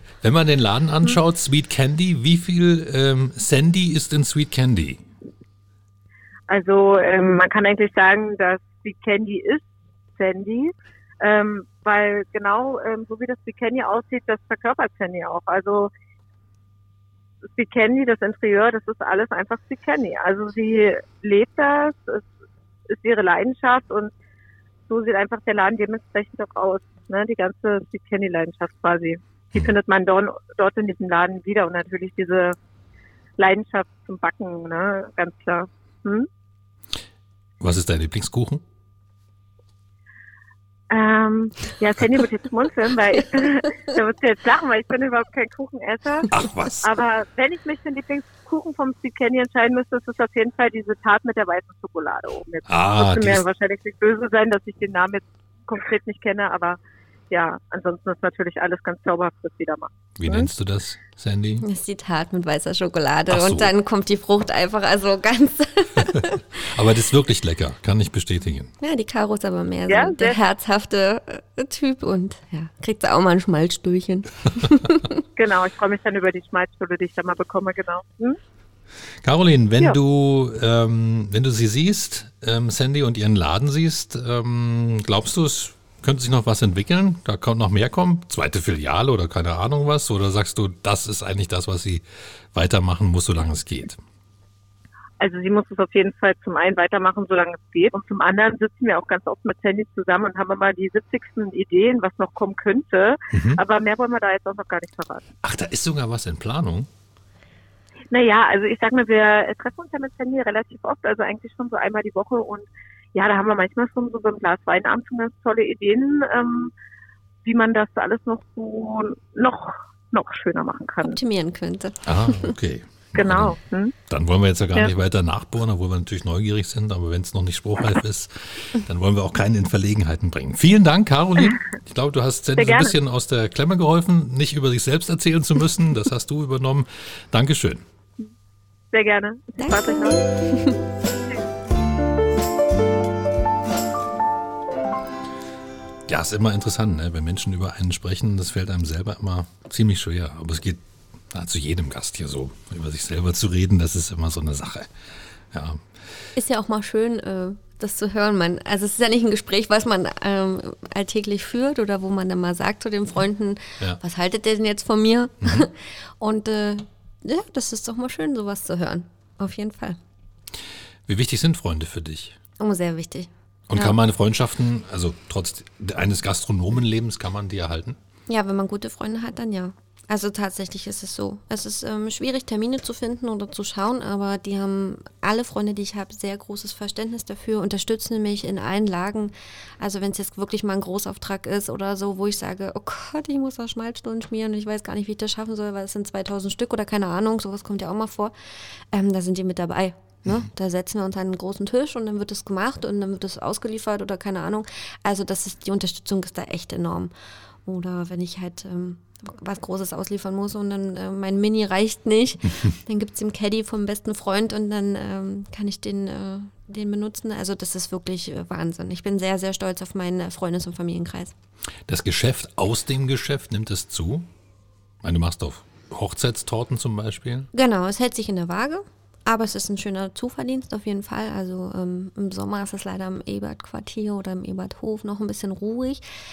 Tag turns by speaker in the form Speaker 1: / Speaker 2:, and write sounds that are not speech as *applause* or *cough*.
Speaker 1: Wenn man den Laden anschaut, hm. Sweet Candy, wie viel ähm, Sandy ist in Sweet Candy?
Speaker 2: Also ähm, man kann eigentlich sagen, dass Sweet Candy ist Sandy. Ähm, weil genau ähm, so wie das Bikini aussieht, das verkörpert Sandy auch. Also das Bikini, das Interieur, das ist alles einfach Bikini. Also sie lebt das, es ist ihre Leidenschaft und so sieht einfach der Laden dementsprechend auch aus. Ne? Die ganze Bikini-Leidenschaft quasi. Die hm. findet man dort, dort in diesem Laden wieder und natürlich diese Leidenschaft zum Backen, ne? ganz klar. Hm?
Speaker 1: Was ist dein Lieblingskuchen?
Speaker 2: Ähm, ja, Sandy wird jetzt schmunzeln, weil ich *laughs* da wird sie jetzt lachen, weil ich bin überhaupt kein Kuchenesser.
Speaker 1: Ach was.
Speaker 2: Aber wenn ich mich für den Lieblingskuchen vom Steve Candy entscheiden müsste, ist es auf jeden Fall diese Tat mit der weißen Schokolade oben. Jetzt ah, müsste mir wahrscheinlich nicht böse sein, dass ich den Namen jetzt konkret nicht kenne, aber ja, ansonsten ist natürlich alles ganz zauberhaft, was wieder macht.
Speaker 1: Wie hm? nennst du das, Sandy?
Speaker 3: Das ist die Tat mit weißer Schokolade so. und dann kommt die Frucht einfach also ganz. *laughs*
Speaker 1: aber das ist wirklich lecker, kann ich bestätigen.
Speaker 3: Ja, die Karo ist aber mehr ja, so der herzhafte äh, Typ und ja, kriegt sie auch mal ein Schmalzstühlchen. *laughs*
Speaker 2: genau, ich freue mich dann über die Schmalzstuhle, die ich dann mal bekomme, genau. Hm?
Speaker 1: Caroline, wenn ja. du ähm, wenn du sie siehst, ähm, Sandy und ihren Laden siehst, ähm, glaubst du, es könnte sich noch was entwickeln? Da kommt noch mehr kommen? Zweite Filiale oder keine Ahnung was? Oder sagst du, das ist eigentlich das, was sie weitermachen muss, solange es geht?
Speaker 2: Also sie muss es auf jeden Fall zum einen weitermachen, solange es geht. Und zum anderen sitzen wir auch ganz oft mit Sandy zusammen und haben immer die 70. Ideen, was noch kommen könnte. Mhm. Aber mehr wollen wir da jetzt auch noch gar nicht verraten.
Speaker 1: Ach, da ist sogar was in Planung?
Speaker 2: Naja, also ich sag mal, wir treffen uns ja mit Sandy relativ oft, also eigentlich schon so einmal die Woche und ja, da haben wir manchmal schon so beim Glas Weinabend schon ganz tolle Ideen, ähm, wie man das alles noch so noch, noch schöner machen kann.
Speaker 3: Optimieren könnte.
Speaker 1: Ah, okay. *laughs*
Speaker 2: genau.
Speaker 1: Hm? Dann wollen wir jetzt ja gar ja. nicht weiter nachbohren, obwohl wir natürlich neugierig sind, aber wenn es noch nicht spruchreif ist, dann wollen wir auch keinen in Verlegenheiten bringen. Vielen Dank, Caroline. Ich glaube, du hast Sandy ein bisschen aus der Klemme geholfen, nicht über sich selbst erzählen zu müssen. Das hast du übernommen. Dankeschön.
Speaker 2: Sehr gerne.
Speaker 3: Danke. *laughs*
Speaker 1: Ja, ist immer interessant, ne? wenn Menschen über einen sprechen. Das fällt einem selber immer ziemlich schwer. Aber es geht na, zu jedem Gast hier so. Über sich selber zu reden, das ist immer so eine Sache. Ja.
Speaker 3: Ist ja auch mal schön, äh, das zu hören. Man, also es ist ja nicht ein Gespräch, was man ähm, alltäglich führt oder wo man dann mal sagt zu den Freunden, ja. was haltet ihr denn jetzt von mir? Mhm. *laughs* Und äh, ja, das ist doch mal schön, sowas zu hören. auf jeden Fall.
Speaker 1: Wie wichtig sind Freunde für dich?
Speaker 3: Oh, sehr wichtig.
Speaker 1: Und
Speaker 3: Ja.
Speaker 1: kann man Freundschaften, also trotz eines Gastronomenlebens, kann man die erhalten?
Speaker 3: Ja, wenn man gute Freunde hat, dann ja. Also tatsächlich ist es so. Es ist ähm, schwierig, Termine zu finden oder zu schauen, aber die haben alle Freunde, die ich habe, sehr großes Verständnis dafür, unterstützen mich in allen Lagen. Also wenn es jetzt wirklich mal ein Großauftrag ist oder so, wo ich sage, oh Gott, ich muss da Schmalzstunden schmieren und ich weiß gar nicht, wie ich das schaffen soll, weil es sind 2000 Stück oder keine Ahnung, sowas kommt ja auch mal vor, ähm, da sind die mit dabei. Ne? Da setzen wir uns an einen großen Tisch und dann wird es gemacht und dann wird es ausgeliefert oder keine Ahnung. Also das ist, die Unterstützung ist da echt enorm. Oder wenn ich halt ähm, was Großes ausliefern muss und dann äh, mein Mini reicht nicht, *laughs* dann gibt es den Caddy vom besten Freund und dann ähm, kann ich den, äh, den benutzen. Also das ist wirklich äh, Wahnsinn. Ich bin sehr, sehr stolz auf meinen äh, Freundes- und Familienkreis.
Speaker 1: Das Geschäft aus dem Geschäft nimmt es zu? Ich meine, du machst auf Hochzeitstorten zum Beispiel.
Speaker 3: Genau, es hält sich in der Waage. Aber es ist ein schöner Zuverdienst auf jeden Fall. Also ähm, im Sommer ist es leider im Ebert-Quartier oder im Eberthof noch ein bisschen ruhig.